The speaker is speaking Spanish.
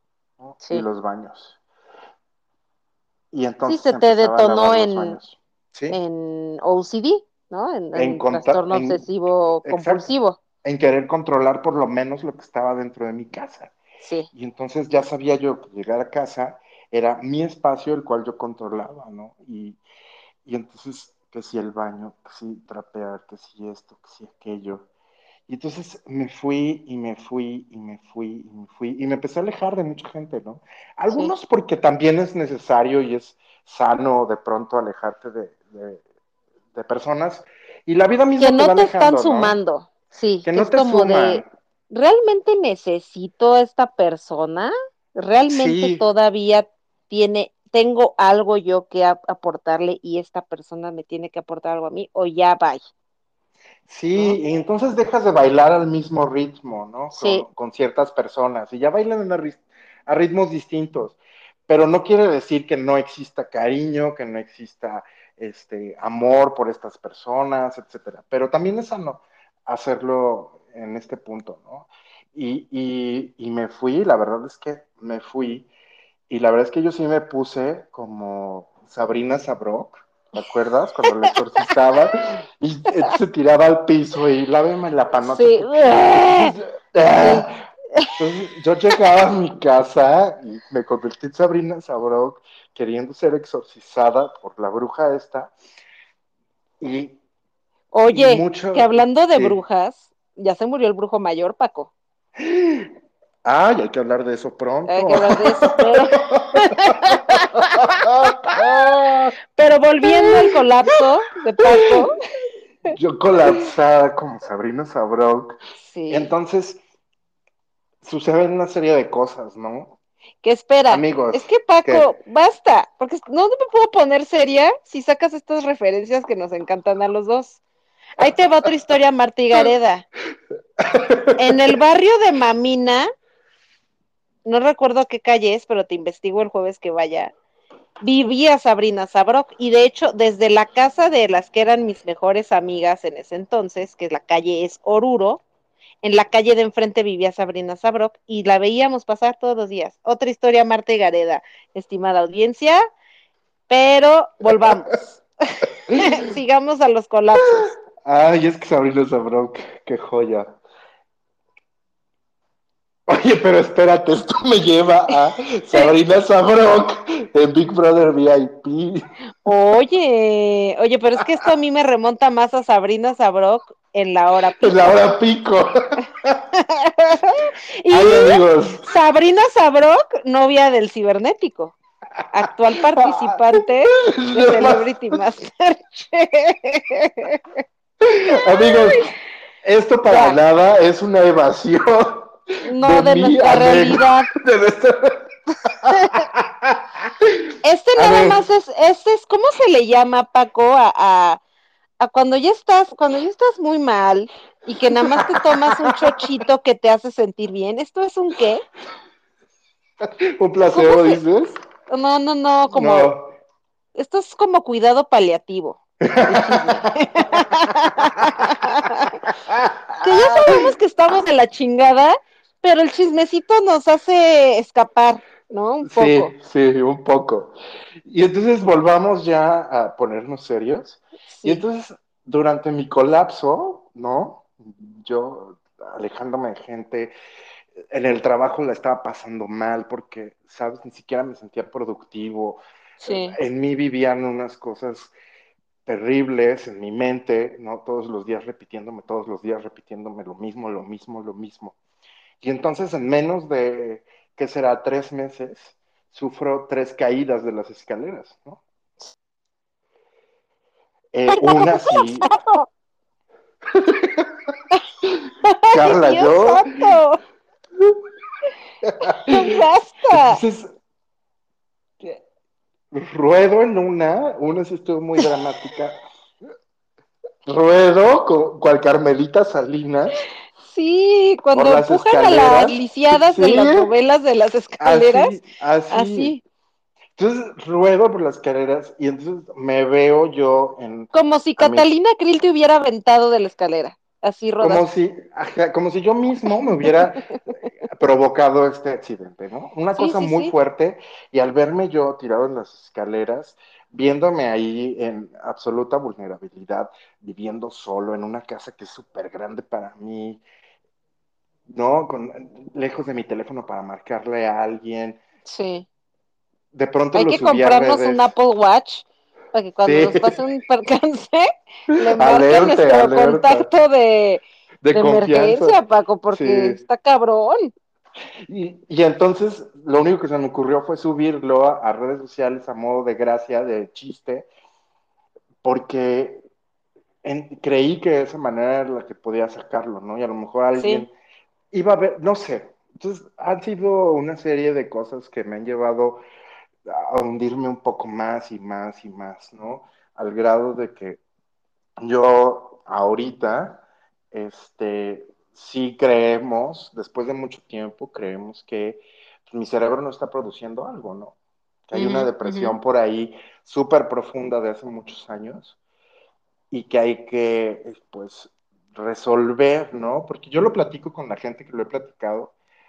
¿no? Y los baños. Y Sí, entonces se te detonó en, ¿sí? en OCD, ¿no? En, En, en trastorno en obsesivo exacto, compulsivo. en querer controlar por lo menos lo que estaba dentro de mi casa. Sí, Y entonces ya sabía yo que llegar a casa era mi espacio el cual yo controlaba, ¿no? Y, y entonces, que si el baño, que si trapear, que si esto, que si aquello. Y entonces me fui y me fui y me fui y me fui y me empecé a alejar de mucha gente, ¿no? sí. Algunos porque también es necesario y es sano de pronto alejarte de, de, de personas y la vida Que misma te no te están sumando. Sí, Que que no es te como suman. de, ¿realmente necesito a esta persona? ¿Realmente Sí, todavía tiene, tengo algo yo que aportarle y esta persona me tiene que aportar algo a mí? O ya bye, Sí, ¿no? y entonces dejas de bailar al mismo ritmo, ¿no? Sí, Con, con ciertas personas y ya bailan a, rit a, ritmos distintos, pero no quiere decir que no exista cariño, que no exista este amor por estas personas, etcétera. Pero también es sano hacerlo en este punto, ¿no? Y, y, y me fui, la verdad es que me fui, y la verdad es que yo sí me puse como Sabrina Sabrok, ¿te acuerdas? Cuando la exorcizaba y se tiraba al piso y láveme la panota sí. Entonces, yo llegaba a mi casa y me convertí en Sabrina Sabrok queriendo ser exorcizada por la bruja esta y, y Oye, que hablando de brujas, ya se murió el brujo mayor, Paco. Ay, hay que hablar de eso Hay pronto. que hablar de eso, pero, pero volviendo al colapso de Paco, yo colapsada como Sabrina Sabrok. sí, Entonces, suceden una serie de cosas, ¿no? que espera, Amigos, es que Paco, basta, porque no me puedo poner seria si sacas estas referencias que nos encantan a los dos. Ahí te va otra historia, Marta y Gareda. En el barrio de Mamina, no recuerdo qué calle es, pero te investigo el jueves que vaya, vivía Sabrina Sabrok y de hecho desde la casa de las que eran mis mejores amigas en ese entonces, que la calle es Oruro, en la calle de enfrente vivía Sabrina Sabrok y la veíamos pasar todos los días. Otra historia, Marta y Gareda, estimada audiencia, pero volvamos. Sigamos a los colapsos. Ay, es que Sabrina Sabrok, qué joya. Oye, pero espérate, esto me lleva a Sabrina Sabrok en Big Brother VIP. Oye, oye, pero es que esto a mí me remonta más a Sabrina Sabrok en la hora pico. En la hora pico. y Ay, amigos. Sabrina Sabrok, novia del cibernético, actual participante de No. Celebrity Masterchef. Amigos, esto para nada es una evasión. No, de, nuestra realidad. de nuestra- Este A nada ver. más es, este es, ¿cómo se le llama, Paco, a, a, a cuando ya estás, cuando ya estás muy mal y que nada más te tomas un chochito que te hace sentir bien? ¿Esto es un qué? Un placebo, ¿Cómo se- dices. No, no, no, como, No. esto es como cuidado paliativo. que ya sabemos que estamos de la chingada, pero el chismecito nos hace escapar, ¿no? Un poco. Sí, sí, un poco. Y entonces volvamos ya a ponernos serios. Sí. Y entonces, durante mi colapso, ¿no? Yo alejándome de gente, en el trabajo la estaba pasando mal porque, ¿sabes? Ni siquiera me sentía productivo. sí. En mí vivían unas cosas terribles en mi mente, ¿no? Todos los días repitiéndome, todos los días repitiéndome lo mismo, lo mismo, lo mismo. Y entonces en menos de, ¿qué será? Tres meses, sufro tres caídas de las escaleras, ¿no? Eh, una sí, Carla, yo, entonces, ruedo en una, una sí estuvo muy dramática, ruedo con, cual Carmelita Salinas, Sí, cuando empujan a las lisiadas de Sí. las novelas de las escaleras, así, así, así, Entonces ruedo por las escaleras y entonces me veo yo en como si A mí- Catalina Krill te hubiera aventado de la escalera, así como rodando. si, ajá, como si yo mismo me hubiera provocado este accidente, ¿no? Una Sí, cosa sí, muy sí. fuerte y al verme yo tirado en las escaleras, viéndome ahí en absoluta vulnerabilidad, viviendo solo en una casa que es súper grande para mí, ¿no? Con, lejos de mi teléfono para marcarle a alguien. Sí. De pronto Hay lo que comprarnos un Apple Watch para que cuando Sí. nos pase un percance le marque nuestro alerta. contacto de, de emergencia, Paco, porque Sí. está cabrón. Y, y entonces lo único que se me ocurrió fue subirlo a, a redes sociales a modo de gracia, de chiste, porque en- creí que de esa manera era la que podía sacarlo, ¿no? Y a lo mejor alguien iba a ver, no sé. Entonces han sido una serie de cosas que me han llevado a hundirme un poco más y más y más, ¿no? Al grado de que yo ahorita, este, sí creemos, después de mucho tiempo, creemos que pues, mi cerebro no está produciendo algo, ¿no? Que hay una depresión por ahí súper profunda de hace muchos años y que hay que, pues, resolver, ¿no? Porque yo lo platico con la gente que lo he platicado,